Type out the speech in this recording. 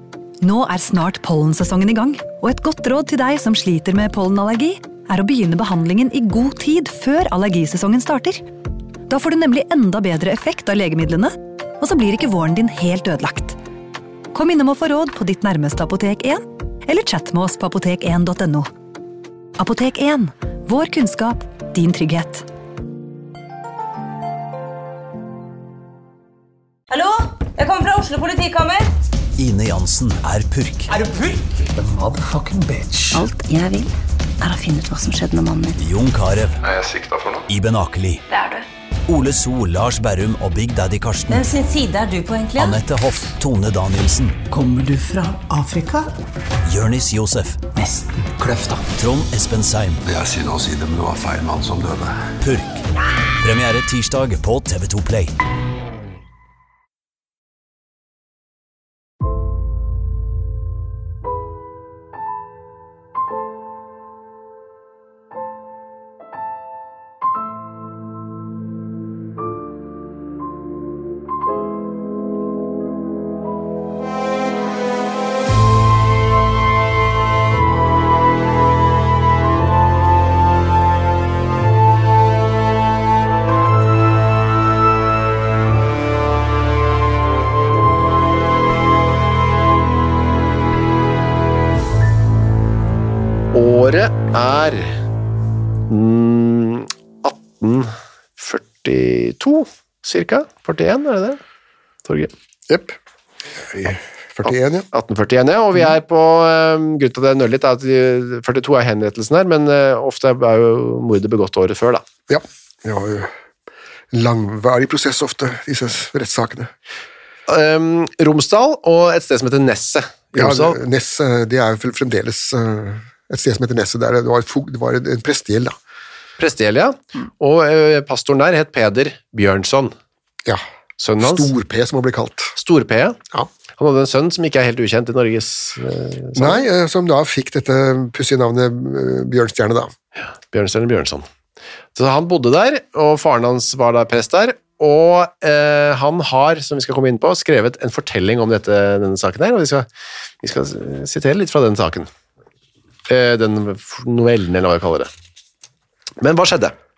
Nå er snart pollensesongen i gang, og et godt råd til deg som sliter med pollenallergi, er å begynne behandlingen i god tid før allergisesongen starter. Da får du nemlig enda bedre effekt av legemidlene, og så blir ikke våren din helt ødelagt. Kom innom og få råd på ditt nærmeste Apotek 1, eller chat med oss på apotek1.no. Apotek 1 vår kunnskap, din trygghet. Hallo? Jeg kommer fra Oslo politikammer. Ine Jansen er purk. Er du purk? Alt jeg vil, er å finne ut hva som skjedde med mannen min. Jon Carew, er jeg sikta for noe? Iben Akeli. Ole So, Lars Berrum og Big Daddy Karsten. Hvem sin side er du på, egentlig? ja? Anette Hoff, Tone Danielsen, Kommer du fra Afrika? Jørnis Josef, Nesten. Kløfta. Trond Espen Seim, Det er synd å si det, men det var feil mann som døde. Purk. Premiere tirsdag på TV2 Play. Året er mm, 1842, cirka. 41, er det det? Torgeir. Jepp. 41, ja. 1841, ja. Og vi er på eh, Grunnen til at jeg nøler litt, er at de- 42 er henrettelsen her, men eh, ofte er jo mordet begått året før, da. Ja. Vi har jo langvarig prosess ofte, disse rettssakene. Ehm, Romsdal og et sted som heter Nesset. i Ja, Romsdal. Ness, eh, det er vel fremdeles eh, et sted som heter Nesset. Der det var, fog- det var en en prestegjeld, da. Prestegjeld, ja. Mm. Og eh, pastoren der het Peder Bjørnson. Ja. Sønnen hans. Stor-P, som han ble kalt. Stor-P. Ja. Han hadde en sønn som ikke er helt ukjent i Norges eh, sang. Nei, eh, som da fikk dette pussige navnet eh, Bjørnstjerne, da. Bjørnstjerne Bjørnson. Så han bodde der, og faren hans var da prest der, og eh, han har, som vi skal komme inn på, skrevet en fortelling om dette, denne saken her, og vi skal, vi skal sitere litt fra den saken. Eh, den novellen, eller hva jeg kaller det. Men hva skjedde?